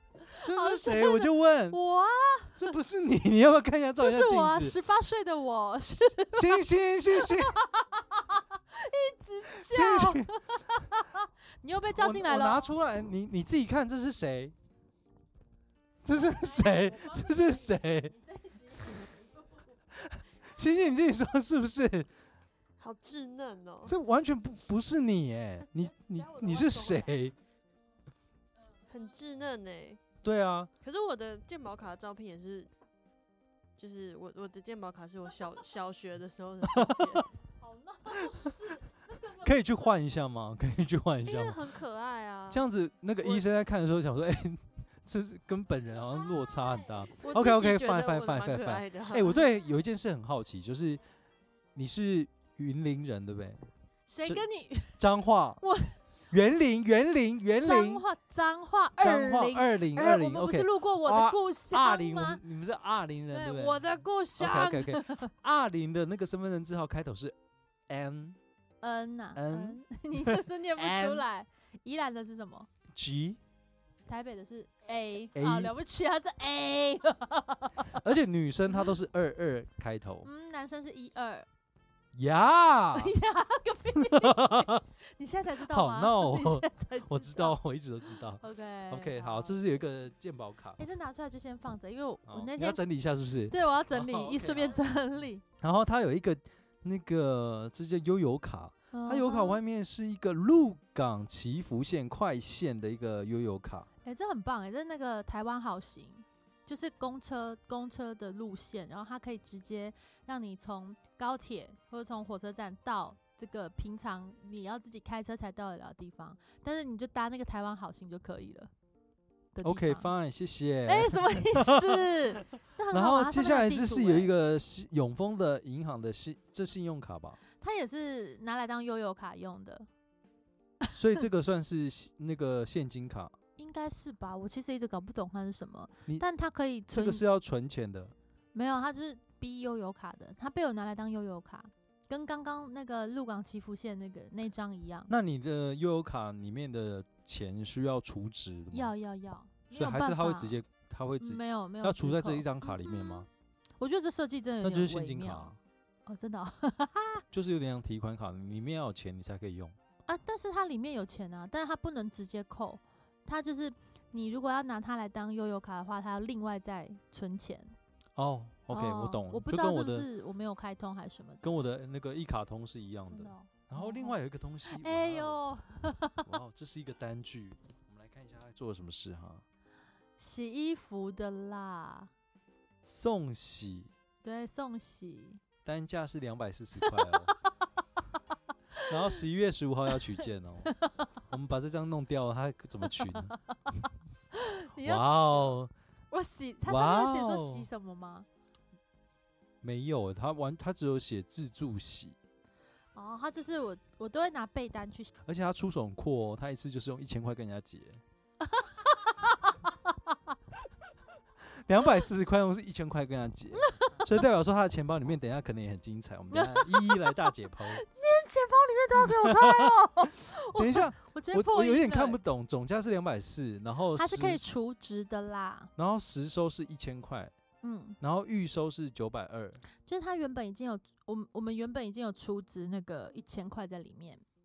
这好是谁？我就问，我啊，这不是你， 你要不要看一下照这一下是我啊，镜子？十八岁的我，是星星星 星直星叫星，你又被 叫我进来我拿了。出来，你你自己看，这是谁？这是谁？这是谁？星星，你自己说是不是？好稚嫩哦。这完全不不是你哎，你你我的你话是说回来谁？很稚嫩哎、对啊，可是我的鉴宝卡的照片也是，就是我我的鉴宝卡是我 小小学的时 候的照片，好闹可以去换一下吗？可以去换一因下为吗？很可爱啊。这样子，那个我医生在看的时候想说，哎、这是跟本人好像落差很大。我 OK，OK，自己觉得 fine，fine，我蛮 fine，fine，可 fine 爱的啊。 哎、 我对有一件事很好奇，就是你是云林人对不对？谁这跟你彰化，我园林，园林，园脏林，话脏话彰化零二零二二哎我零们不是，OK，路过我啊的故二乡零，我吗们？你们是二零人对不对？我的故乡 OK OK OK，二零的那个身份证字号开头是 N N 呐嗯 N，你呃 是不是念不出嗯来？宜兰的是什么？ G，台北的是 A，哎 A 好了不起啊，这 A。而且女生她都是二二开头嗯，男生是一二。哎呀。 呀，个屁！你现在才知道好吗？闹 你哦现在才我知道，。我一直都知 道。 OK。 OK，好，这是有一。个鉴宝卡哎哎，。这拿出来就先放着，因为我好我那你要天整理一下是不是？对我要整理哦，一 OK，顺便好整理。然后它有一个那个这叫悠游卡，它他悠游卡外面是一个鹿港祈福线快线的一个悠游卡，哎、这很棒哎、这那个台湾好行，就是公车公车的路线，然后它可以直接让你从高铁或者从火车站到这个平常你要自己开车才到得了的地方，但是你就搭那个台湾好行就可以了的地方。 OK fine，谢谢。哎、什么意 思？那很然好后玩啊它接上面下有来地这是图有欸一，个是永丰的银行的信，这信用卡吧，它也是拿来当悠游卡用的，所以这个算是信那个现金卡，应该是吧？我其实一直搞不懂它是什么你，但它可以这存个是要存钱的。没有，它就是 B 悠游卡的，它被我拿来当悠游卡，跟刚刚那个鹿港祈福线那个那张一样。那你的悠游卡里面的钱需要储值的吗？要要要，没所以有还是办他会法直接，他会直没有没有要储折在这扣一。张卡里面吗？我觉得这设计真的那有就是点现微金卡妙啊，哦，真的哦、 就是有点像提款卡，里面要有钱你才可以用。啊！但是它里面有钱啊，但是它不能直接扣，它就是你如果要拿它来当悠游卡的话，它要另外再存钱。哦，OK，我哦懂了，我不就知跟道我是不的是我没有开通还是什么的，跟我的那个一卡通是一样真的的。哦、然后另哦外有一个东西，哎哇哦，呦，哇哦，这是一个单据，我们来看一下他做了什么事哈。洗衣服的啦， 送喜对，送洗。单价是两百四十块哦， 然后十一月十五号要取件哦。我们把这张弄掉了，他怎么取呢？ 你哇要哦，我洗，它上面有写哇哦说洗什么吗？没有，他完他只有写自助洗，哦，它就是我，我都会拿被单去洗。而且他出手很阔哦，他一次就是用一千块跟人家结，两百四十块用是一千块跟人家结，所以代表说他的钱包里面等一下可能也很精彩，我们等一下一一来大解 剖。钱包里面都要给我 开哦！我等一下，我直接我破我有音点了看不欸，懂，总价是两百四，然后它是可以实除值的啦。然后实收是一千块，嗯，然后预收是九百二，就是它原本已经有，我们我们原本已经有除值那个一千块在里面，